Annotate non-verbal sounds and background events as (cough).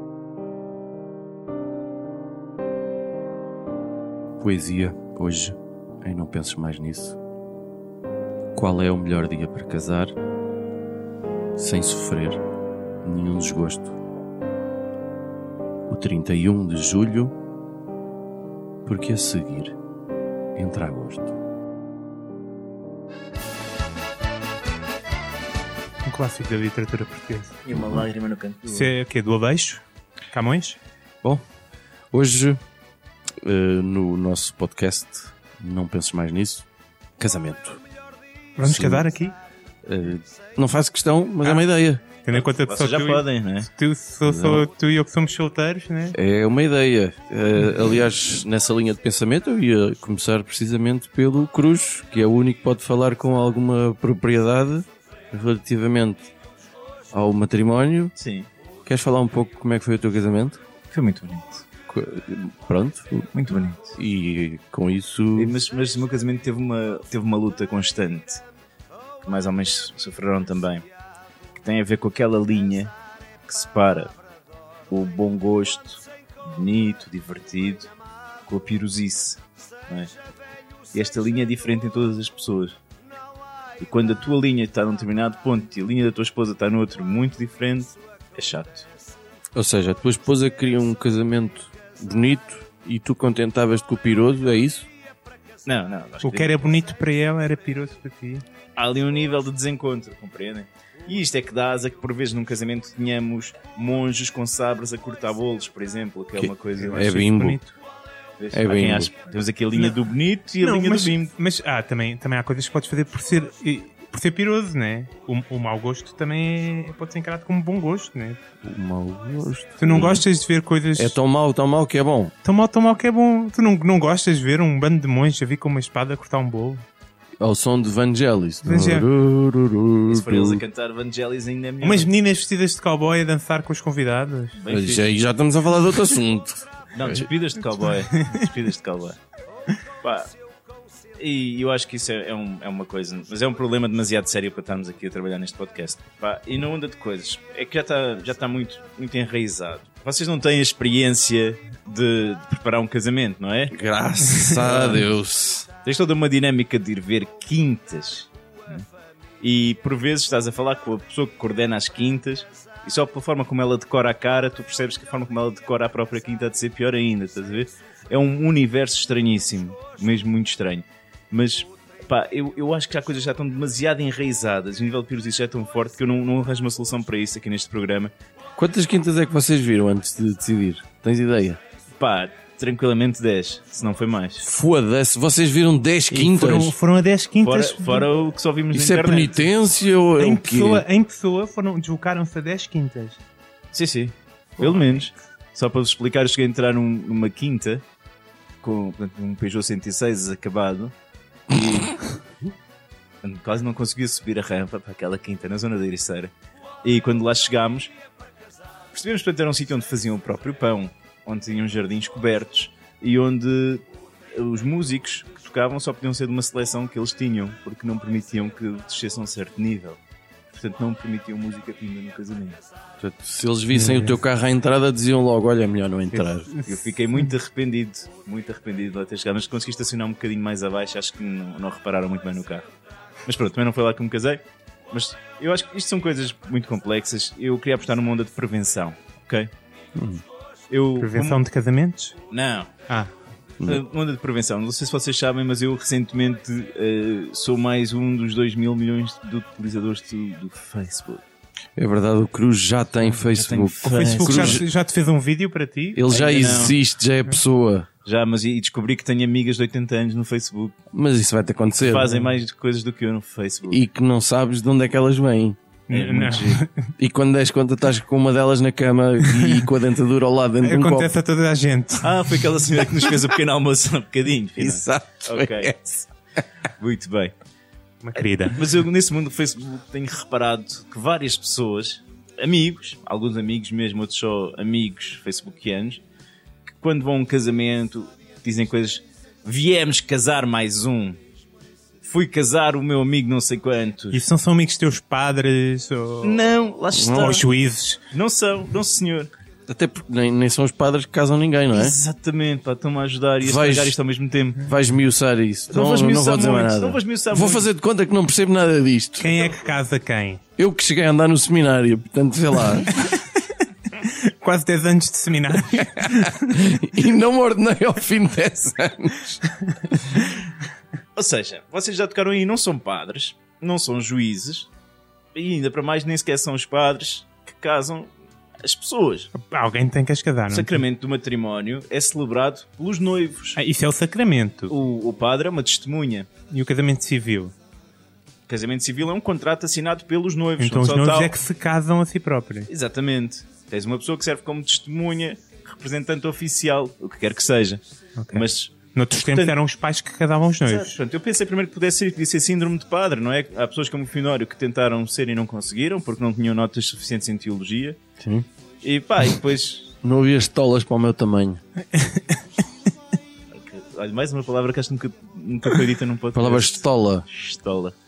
Poesia, hoje, em Não Penses Mais Nisso. Qual é o melhor dia para casar? Sem sofrer nenhum desgosto. O 31 de julho, porque a seguir entra agosto. Um clássico da literatura portuguesa. E uma lágrima no canto do Isso é o quê? Do Aleixo? Camões? Hoje, eh, no nosso podcast, Não Penses Mais Nisso, casamento. Vamos Sim. casar aqui? Eh, não faço questão, mas é uma Ah. ideia. Tendo em conta que só Vocês já tu, podem, não é? tu, só, só tu e eu que somos solteiros, né? É uma ideia. Eh, aliás, nessa linha de pensamento, eu ia começar precisamente pelo Cruz, que é o único que pode falar com alguma propriedade relativamente ao matrimónio. Sim. Queres falar um pouco como é que foi o teu casamento? Foi muito bonito. Co- Pronto, Muito bonito. e com isso. E- Mas, mas o meu casamento teve uma, teve uma luta constante que mais homens sofreram também. Que tem a ver com aquela linha que separa o bom gosto, bonito, divertido, com a pirosice. não é? E esta linha é diferente em todas as pessoas. E quando a tua linha está num determinado ponto e a linha da tua esposa está no outro muito diferente, é chato. Ou seja, a tua esposa queria um casamento bonito e tu contentavas-te com o piroso, é isso? Não, não. nós O que é era bonito para ela era piroso para ti. há ali um nível de desencontro, compreendem? E isto é que dá asa que por vezes num casamento tenhamos monges com sabres a cortar bolos, por exemplo, que é Que- uma coisa... eu É acho bimbo. Bonito. que- é há quem bimbo. ache- Temos aqui a linha do bonito e a linha mas, do bimbo. mas ah, também, também há coisas que podes fazer por ser, e- por ser piroso, né? O, o mau gosto também é- pode ser encarado como bom gosto, né? O mau gosto. Tu Uhum. não gostas de ver coisas É tão mau, tão mau que é bom. tão mal, tão mal que é bom. Tu não, não gostas de ver um bando de monges a vir com uma espada a cortar um bolo. Uhum. Ao som de Vangelis. Vangelis. Turururu. E Se for eles a cantar Vangelis ainda é melhor. Umas meninas vestidas de cowboy a dançar com os convidados. Bem Mas fixe. aí já estamos a falar de outro assunto. (laughs) Não, despidas de cowboy. despidas de cowboy. Pá. E eu acho que isso é, é um- é uma coisa, mas é um problema demasiado sério para estarmos aqui a trabalhar neste podcast. Pá, e na onda de coisas, é que já está, já está muito, muito enraizado. Vocês não têm a experiência de, de preparar um casamento, não é? Graças (laughs) a Deus. Tens toda uma dinâmica de ir ver quintas. né? E por vezes estás a falar com a pessoa que coordena as quintas e só pela forma como ela decora a cara, tu percebes que a forma como ela decora a própria quinta há de ser pior ainda, estás a ver? É um universo estranhíssimo, mesmo muito estranho. Mas pá, eu, eu acho que já coisas já estão demasiado enraizadas, o nível de pirosice já é tão forte que eu não, não arranjo uma solução para isso aqui neste programa. Quantas quintas é que vocês viram antes de decidir? Tens ideia? Pá, tranquilamente 10, se não foi mais. Foda-se, vocês viram 10 quintas? Foram, foram a 10 Fora, quintas. fora o que só vimos Isso na é internet. penitência ou é Em o quê? pessoa, em pessoa foram, deslocaram-se a 10 quintas. Sim, sim. Pelo menos. Só para vos explicar, eu cheguei a entrar num- numa quinta com portanto, um Peugeot 106 acabado e (laughs) quase não conseguia subir a rampa para aquela quinta na zona da Ericeira. E quando lá chegámos, percebemos que era um sítio onde faziam o próprio pão, onde tinham jardins cobertos e onde eh, os músicos que tocavam só podiam ser de uma seleção que eles tinham, porque não permitiam que descessem a um certo nível. Portanto, não permitiam música vinda no casamento. Portanto, Se eles vissem o teu carro à entrada, diziam logo: olha, é melhor não entrar. Eu fiquei muito arrependido, muito arrependido de lá ter chegado, mas consegui estacionar um bocadinho mais abaixo, acho que não, não repararam muito bem no carro. Mas pronto, também não foi lá que me casei. Mas eu acho que isto são coisas muito complexas. Eu queria apostar numa onda de prevenção, ok? Eu, Hum. Prevenção de casamentos? como- Não, Ah, uma onda de prevenção. Não sei se vocês sabem, mas eu recentemente eh, sou mais um dos 2 mil milhões de utilizadores do, do Facebook. É verdade, o Cruz já tem Facebook. tenho o Facebook já, Cruz- te- já te fez um vídeo para ti? Ele já Ainda não. existe, já é pessoa. Já, mas e e descobri que tenho amigas de 80 anos no Facebook Mas isso vai-te acontecer. que fazem mais coisas do que eu no Facebook. E que não sabes de onde é que elas vêm. É N- muito não. giro. E quando des conta, estás com uma delas na cama e com a dentadura ao lado dentro de um copo. Acontece a toda a gente. Ah, foi aquela senhora que nos fez o pequeno almoço há um bocadinho. filha. Exato. Ok. é. Muito bem. Uma querida. Mas eu, nesse mundo do Facebook, tenho reparado que várias pessoas, amigos, alguns amigos mesmo, outros só amigos facebookianos, que quando vão a um casamento dizem coisas: viemos casar mais um. Fui casar o meu amigo não sei quantos. Isso não são amigos teus padres ou, Não, lá está. ou juízes. Não são, não senhor. Até porque nem, nem são os padres que casam ninguém, não é? Exatamente, pá, estão-me a ajudar e a Vais- estragar isto ao mesmo tempo. Vais miuçar isso. Não Não, vais não miuçar vou dizer mais muito, nada. não vais miuçar vou muito. fazer de conta que não percebo nada disto. Quem é que casa quem? Eu que cheguei a andar no seminário, portanto, sei lá. (laughs) Quase 10 anos de (laughs) seminário. e não me ordenei ao fim de 10 anos. Ou seja, vocês já tocaram aí, não são padres, não são juízes, e ainda para mais nem sequer são os padres que casam as pessoas. Uhum. Alguém tem que as casar, O não? é? sacramento do matrimónio é celebrado pelos noivos. Ah, isso é o sacramento. O, o padre é uma testemunha. E o casamento civil. Casamento civil é um contrato assinado pelos noivos. Então não os só noivos tal. é que se casam a si próprios. Exatamente. Tens uma pessoa que serve como testemunha, representante oficial, o que quer que seja. Ok. Mas Noutros tempos Portanto- eram os pais que casavam os noivos. Portanto, eu pensei primeiro que pudesse ser, podia ser síndrome de padre, não é? Há pessoas como o Finório que tentaram ser e não conseguiram porque não tinham notas suficientes em teologia. Sim. E pá, e depois. Não havia estolas para o meu tamanho. Olha, mais uma palavra que acho que nunca, nunca foi dita num A podcast. palavra estola. Estola.